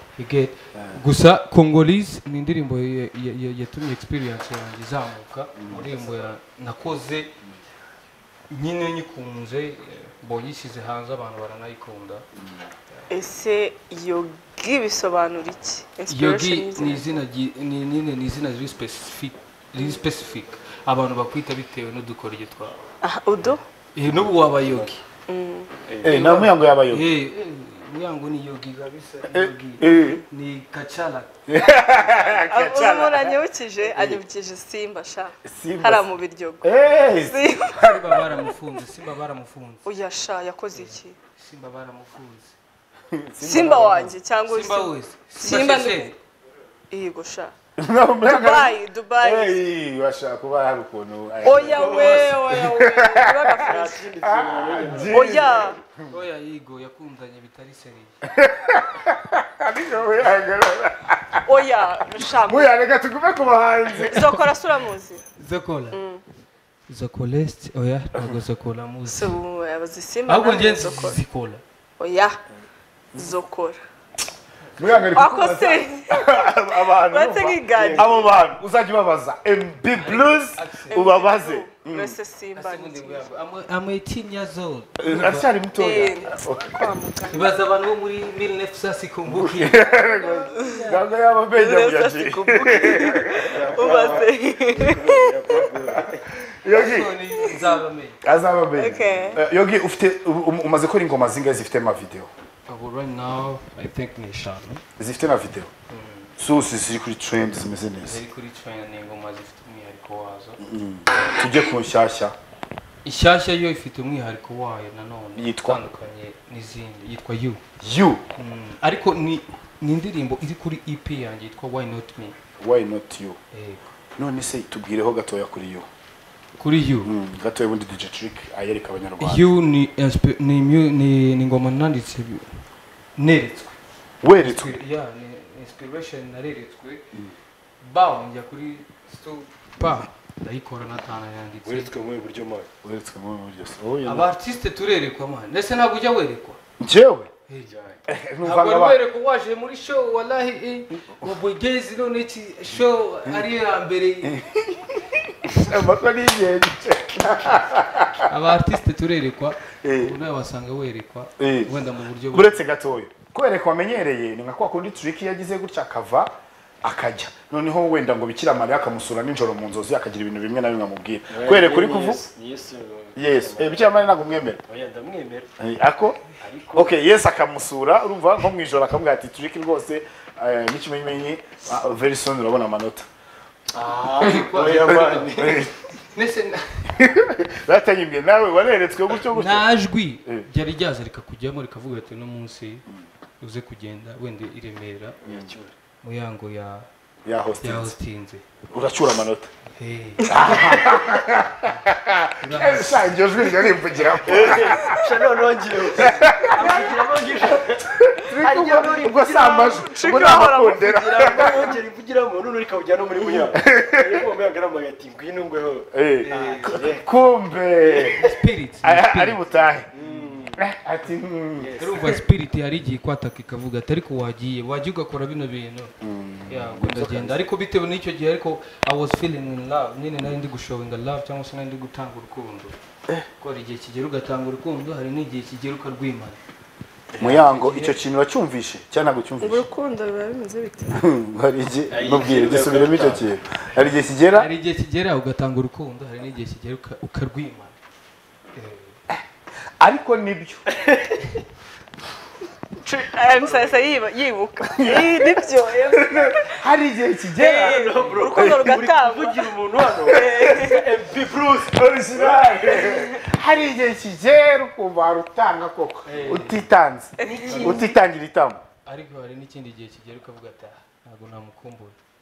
Gusa Congolese ni indirimbo ya- ya- ya- yatumye experience yanjye izamuka. Indirimbo ya- nakoze nyine nyikunze mbonye ishyize hanze abantu baranayikunda mm. ese yogi bisobanura iki? Yogi ni izina riri specific abantu bakwita bitewe n'udukoryo twabo udo? Eh, n'ubu waba yogi. Mm. Eh, namwe ngo yaba yogi. Eh, eh eh, muyango ni yogi kabisa yogi. eh. Ni kachala. Uzi umuntu anyibukije simba sha. Simba. hariya mu biryogo eh. Simba. Simba baramufunze simba baramufunze. Oya sha yakoze iki? Simba baramufunze. Simba wanjye cyangwa simba wese. Simba yego sha. Não, Dubai, Dubai. Ei, eu achava que vai arco no. Olha o eu, olha o eu. Olha. Olha Igor, yakunda nyebitariseri. Alijo yagara. Oya, nshamwe. Muya reka tugume ku bahanzi. Zokora sura muzi. Zokora. Zokora est oya ntabwo zokora muzi. So abazisimba. Ahubwo ngenzi zokora. Oya. Zokora abobana usajja babaza embi blues ubabaze I'm 18 years old. Acyari mutoya. Ibaza abantu bo muri 1900 sikumbuki. Ganga yaba beja byaje. Ubaze. Yogi. Azaba me. fazer uma Okay. Eh, Yogi ufite umaze kora ingoma zingahe zifite ama video? Abo right now I think ni eshanu. zifite na video zose ziri kuri trend zimeze neza Ziri kuri training ngoma zifite umwihariko wazo. tujye ku nshyashya Ishyashya yo ifite umwihariko wayo nanone Yitwa? utandukanye n'izindi yitwa You. you Mm, Ariko ni ni indirimbo iri kuri EP yanjye yitwa Why Not Me. why not you Yego. none se tubwireho gatoya kuri you Kuri You. Mm, gatoya ubundi DJ Trick ayereka abanyarwanda You ni ni mu- ni ni ngoma nanditse neretswe. weretswe ya ni inspiration nareretswe ba njya kuri ndayikora natana yanditse weretswe muri buryo weretswe mu buryo so oh aba artiste turerekwa ndetse ntabwo ujya werekwa njyewe ntabwo nkaba- waje muri show wallahi ubugezi none iki show ari ya mbere ni ingenzi aba artiste turerekwa Eh. ubu nawe wasanga werekwa Eh. wenda mu buryo bwo buretse gatoya. Kubera ko wamenyereye ni nka kwa kundi turiki yagize gutya akava akajya noneho wenda ngo bikira mariya akamusura nijoro mu nzozi akagira ibintu bimwe na bimwe amubwira. Kubera kuri kuvuga yesu. yesu. Eh, bikira mariya ntabwo umwemera oya ndamwemera. Eh, ako? Ariko okay yesu akamusura urumva nko mu ijoro akamubwira ati turiki rwose eh, n'ikimenyimenyi ah, very soon urabona amanota. Oya mani Batanyimye nawe wareretswe gutyo gutyo. Nta jwi Eh. ryari ryaza rikakujyamo rikavuga ati uno munsi uze kugenda wenda i Remera. Mu yango ya ya ya hostinze hostinze uracyura amanota Hey. sha iryo jwi ryo rimvugiramo noneho ngiye ubwo si amajwi ubwo ni amakondera wongera ivugiramo none uri kawujyana no muri muyaga mu muyaga ati ngwino ngweho Eh, Eh, kumbe ari butahe ati mm. urumva spirit hari igihe kwataka ikavuga ati ariko wagiye wagiye ugakora bino bintu. Ya ubwo ndagenda. Ariko bitewe n'icyo gihe ariko i was feeling in love. Nyine nari ndi gushowinga love cyangwa se nari ndi gutanga urukundo. Ko hari igihe kigera ugatanga urukundo hari n'igihe kigera ukarwimana muyango icyo kintu wacyumvishe cyangwa ntabwo ucyumvishe urukundo biba bimeze bite? Hari igihe mubwire gisubiremo icyo kintu. Hari igihe kigera? Hari igihe kigera ugatanga urukundo hari n'igihe kigera uka- ukarwimana Eh, ariko ni byo musasa yibuka ni byo hari igihe kigera urukundo kuvugira umuntu hano MP Bruce original hari igihe kigera ukumva warutanga koko utitanze utitangira itama ariko hari n'ikindi gihe kigera ukavuga ati "Ah, ntabwo namukumbura